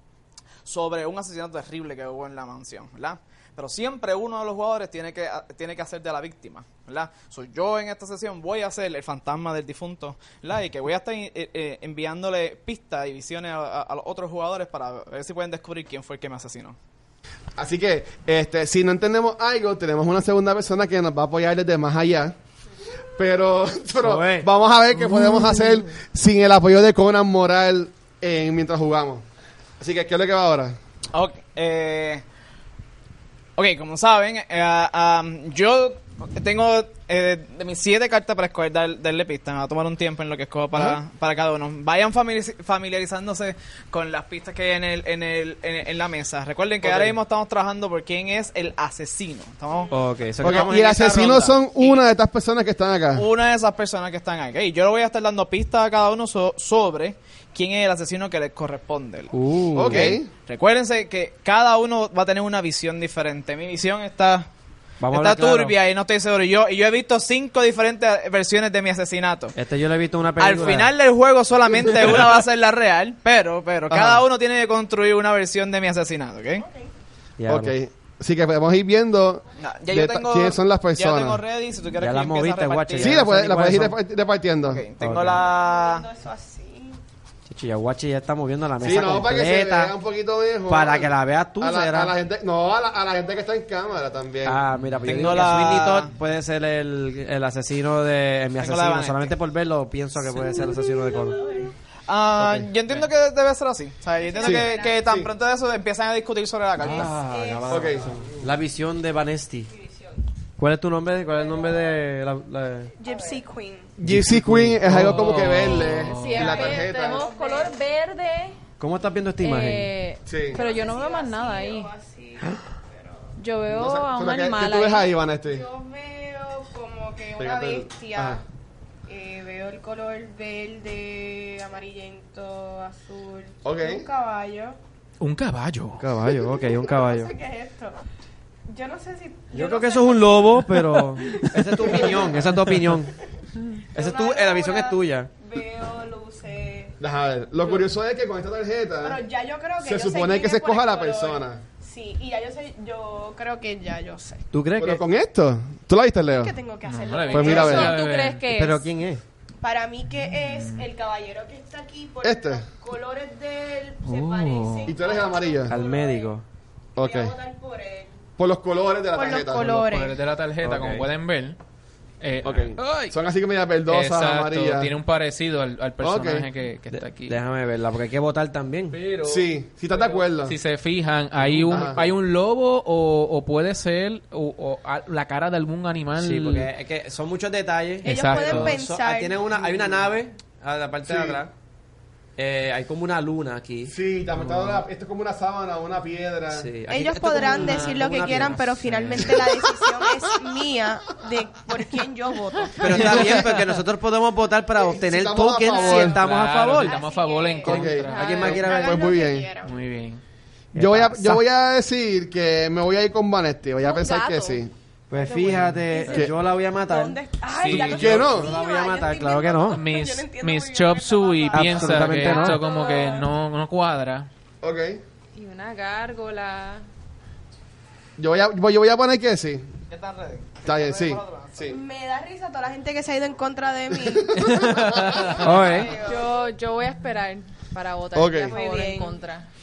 sobre un asesinato terrible que hubo en la mansión, ¿verdad? Pero siempre uno de los jugadores tiene que, a- tiene que hacer de la víctima, ¿verdad? So, yo en esta sesión voy a ser el fantasma del difunto, ¿verdad? Y que voy a estar eh, eh, enviándole pistas y visiones a, a- a los otros jugadores para ver si pueden descubrir quién fue el que me asesinó. Así que, este, si no entendemos algo, tenemos una segunda persona que nos va a apoyar desde más allá Pero, pero Joder. vamos a ver qué podemos hacer sin el apoyo de Conan Moral en- mientras jugamos. Así que, ¿qué es lo que va ahora? Ok, eh, ok, como saben, eh, ah, um, yo tengo eh, de mis siete cartas para escoger dar- darle pista. Me va a tomar un tiempo en lo que escojo para, para cada uno. Vayan familiariz- familiarizándose con las pistas que hay en, el, en, el, en, en la mesa. Recuerden que ahora mismo estamos trabajando por quién es el asesino. Estamos Oh. Ok, eso Ok, que estamos y en el esa ronda. asesino Oh. son una de estas personas que están acá. una de esas personas que están aquí. Y yo le voy a estar dando pistas a cada uno so- sobre quién es el asesino que les corresponde. Uh, ok. Recuérdense que cada uno va a tener una visión diferente. Mi visión está, Vamos a está hablar claro. turbia y no estoy seguro. Yo, y yo he visto cinco diferentes versiones de mi asesinato. Este yo lo he visto en una Al película. final del juego solamente una va a ser la real, pero, pero cada uno tiene que construir una versión de mi asesinato, ¿ok? Ya, ok. Así que podemos ir viendo No, de- ya yo tengo, quiénes son las Ya personas. tengo ready, si tú quieres Ya que las yo empiece a moviste, guache, repartir. sí, ya la no puedes, sé ni la puedes ir cuáles depar- departiendo. Ok, tengo Ok. la... Eso así. Chicho, ya Guachi ya está moviendo la mesa Sí, no, para que se completa. vea un poquito mejor. Para que la veas tú, a la, será. a la gente, no, a la, a la gente que está en cámara también. Ah, mira, pues yo Tengo digo que la- Sweeney Todd puede ser el, el asesino de mi la asesino. Vanity. Solamente por verlo pienso que puede ser el asesino de Conan. Ah, Yo entiendo que debe ser así. O sea, yo entiendo Sí. que, que tan Sí. pronto de eso empiezan a discutir sobre la carta. Ah, cabrón. ok. La visión de Vanesti. ¿Cuál es tu nombre? ¿Cuál es el nombre de la, la- Gypsy Queen. Gypsy Queen es algo como que verde Sí, en es la que tarjeta. tenemos color verde. ¿Cómo estás viendo esta imagen? eh, Sí. Pero yo no veo más nada ahí. Yo veo O sea, a un ¿qué- animal ¿Qué tú ves ahí. ahí, Vanesti? Yo veo como que una Pégate el- ah. bestia. ajá. Eh, veo el color verde, amarillento, azul. Ok. Un caballo. Un caballo. Caballo, ok, un caballo. ¿Qué es esto? Yo no sé si. Yo no creo que sé eso es un lobo, pero esa es tu opinión, esa es tu opinión. Esa es tu, Una eh, la visión lora, es tuya. Veo luces. Deja ver. Lo curioso es que con esta Pero tarjeta ya yo creo Ah. que. se yo sé supone quién que es se por el escoja la color. persona. Sí, y ya yo sé. Yo creo que ya yo sé. ¿Tú crees Pero que con esto, ¿tú la viste, Leo? ¿Qué tengo que hacer? la vi. Ah. Pues mira, a ver. ¿Tú crees que es? pero quién es? Para mí que es el caballero que está aquí por Este. los colores de él se Oh. parecen. Y tú eres el a amarillo. los Al médico. colores. Ok. Voy a votar por él. Por los colores de la Por los tarjeta. colores. Por el de la tarjeta, Ok. como pueden ver. eh, ay, Ok. Son así que media verdosas, exacto, amarillas. tiene un parecido al, al personaje Ok. que, que está aquí. Déjame verla, porque hay que votar también. Pero, Sí, si estás de acuerdo. Ah. si se fijan, hay un, Ajá. hay un lobo o, o puede ser o, o a- la cara de algún animal. Sí, porque es que son muchos detalles. Ellos Exacto. pueden So- pensar. ah, tiene una, hay una nave a la parte de Sí. atrás. Eh, hay como una luna aquí. Sí, te ha metido la- esto es como una sábana, una piedra. Sí, aquí- Ellos esto es como podrán una- decir como lo que una quieran, piedra. pero Sí. finalmente la decisión es mía de por quién yo voto. Pero está bien, porque nosotros podemos votar para obtener Eh, estamos a tokens si favor. estamos a Claro, favor. Estamos a Así favor que- en contra. Ok. ¿Alguien más quiere Hagan ver? Pues lo muy que bien. quieran. Muy bien. Yo voy, a, yo voy a decir que me voy a ir con Vanesti. Voy a Un pensar que gato. sí. Pues fíjate, ¿Qué? yo la voy a matar. ¿Dónde está? Ay, Sí, ya lo ¿qué no? sabía, Yo la voy a yo matar, estoy claro que viendo no. todo, yo Mis, entiendo muy Miss bien lo Chop que Suey está piensa que Absolutamente no. esto como que no, no cuadra. Ok. Y una gárgola. Yo voy a, yo voy a poner que sí. ¿Ya están ready? Está bien, sí. pasando. Sí. Me da risa toda la gente que se ha ido en contra de mí. Ok. Yo, yo voy a esperar para votar Ok. a favor Muy o en bien. contra.